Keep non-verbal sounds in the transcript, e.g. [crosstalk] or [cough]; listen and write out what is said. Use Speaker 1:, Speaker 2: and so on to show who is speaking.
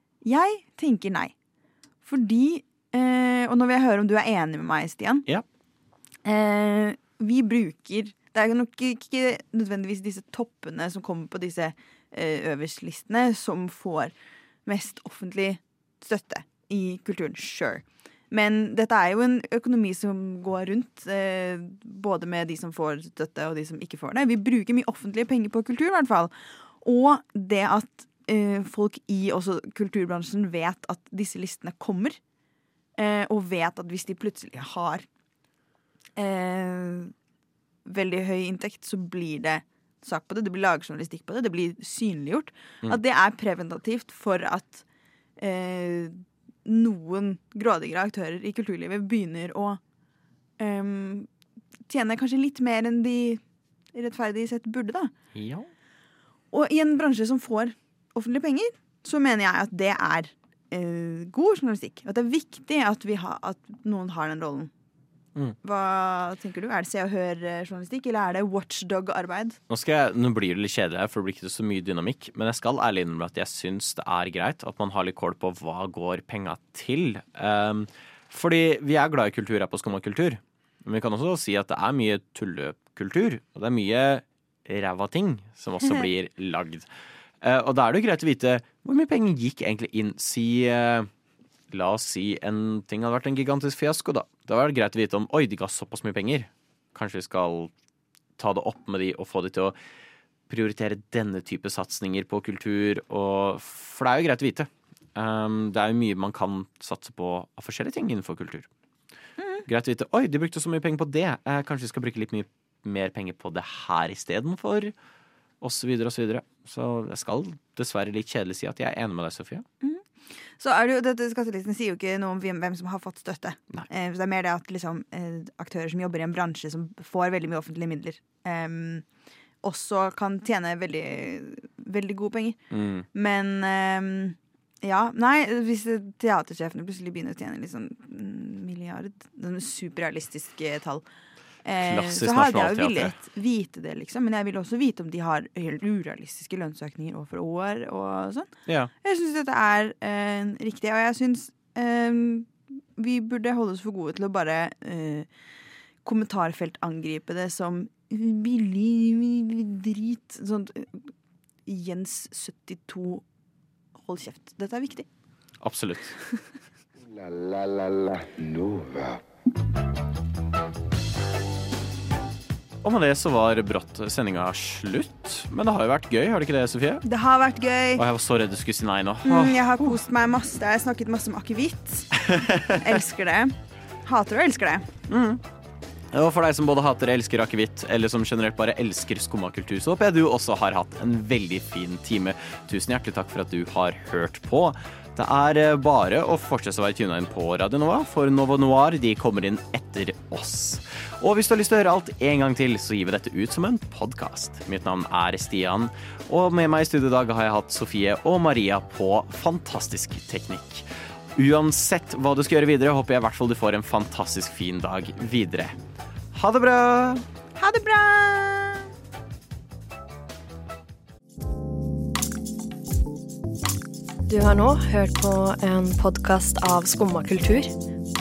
Speaker 1: Jeg tenker nei. Fordi eh, Og nå vil jeg høre om du er enig med meg, Stian.
Speaker 2: Ja.
Speaker 1: Eh, vi bruker Det er nok ikke nødvendigvis disse toppene som kommer på disse øverstlistene, som får mest offentlig støtte i kulturen. Sure. Men dette er jo en økonomi som går rundt, eh, både med de som får støtte og de som ikke får det. Vi bruker mye offentlige penger på kultur, i hvert fall. Og det at eh, folk i også kulturbransjen vet at disse listene kommer, eh, og vet at hvis de plutselig har veldig høy inntekt, så blir det sak på det. Det blir laget på det. Det blir synliggjort.
Speaker 3: Mm.
Speaker 1: At det er preventativt for at eh, noen grådigere aktører i kulturlivet begynner å um, tjene kanskje litt mer enn de rettferdig sett burde, da.
Speaker 2: Ja.
Speaker 1: Og i en bransje som får offentlige penger, så mener jeg at det er uh, god journalistikk. At det er viktig at, vi har- at noen har den rollen.
Speaker 2: Mm.
Speaker 1: Hva tenker du? Er det Se og Hør-journalistikk, eller er det watchdog-arbeid?
Speaker 2: Nå, nå blir det litt kjedelig, her, for det blir ikke så mye dynamikk. Men jeg skal ærlig innrømme at jeg syns det er greit at man har litt kål på hva går penga til. Um, fordi vi er glad i kultur her på Skumma kultur. Men vi kan også si at det er mye tullekultur. Og det er mye ræva ting som også [laughs] blir lagd. Uh, og da er det jo greit å vite hvor mye penger gikk egentlig inn. Si eh, La oss si en ting hadde vært en gigantisk fiasko, da. Da var det greit å vite om oi, de ga såpass mye penger. Kanskje vi skal ta det opp med de og få de til å prioritere denne type satsinger på kultur. Og, for det er jo greit å vite. Um, det er jo mye man kan satse på av forskjellige ting innenfor kultur. Greit å vite oi, de brukte så mye penger på det. Eh, kanskje vi skal bruke litt mye mer penger på det her istedenfor. Og så videre og så videre. Så jeg skal dessverre litt kjedelig si at jeg er enig med deg, Sofie.
Speaker 1: Så er det jo, dette Skattelisten sier jo ikke noe om hvem som har fått støtte. Eh, det er mer det at liksom, eh, aktører som jobber i en bransje som får veldig mye offentlige midler, eh, også kan tjene veldig, veldig gode penger.
Speaker 2: Mm.
Speaker 1: Men eh, ja, nei, hvis teatersjefene plutselig begynner å tjene liksom milliard Sånne superrealistiske tall. Eh,
Speaker 2: Klassisk
Speaker 1: så hadde jeg jo villet vite det, liksom. Men jeg vil også vite om de har helt urealistiske lønnsøkninger år for år. og sånn.
Speaker 2: Ja.
Speaker 1: Jeg syns dette er eh, riktig, og jeg syns eh, vi burde holde oss for gode til å bare eh, kommentarfeltangripe det som billig drit. Sånn eh, Jens 72, hold kjeft. Dette er viktig.
Speaker 2: Absolutt.
Speaker 4: La, la, la, la Nova.
Speaker 2: Og med det så var brått sendinga slutt. Men det har jo vært gøy, har det ikke det, Sofie?
Speaker 1: Det har vært gøy.
Speaker 2: Og jeg var så redd du skulle si nei nå.
Speaker 1: Mm, jeg har kost meg masse. Jeg har snakket masse om akevitt. [laughs] elsker det. Hater og elsker det.
Speaker 2: Og for deg som både hater og elsker akevitt, eller som generelt bare elsker skumma kultur, så håper jeg du også har hatt en veldig fin time. Tusen hjertelig takk for at du har hørt på. Det er eh, bare å fortsette å være tuna inn på Radio Nova, for Novo Noir de kommer inn etter oss. Og hvis du har lyst til å høre alt en gang til, så gir vi dette ut som en podkast. Mitt navn er Stian, og med meg i studio i dag har jeg hatt Sofie og Maria på fantastisk teknikk. Uansett hva du skal gjøre videre, håper jeg i hvert fall du får en fantastisk fin dag videre. Ha det bra!
Speaker 1: Ha det bra!
Speaker 3: Du har nå hørt på en podkast av Skumma kultur.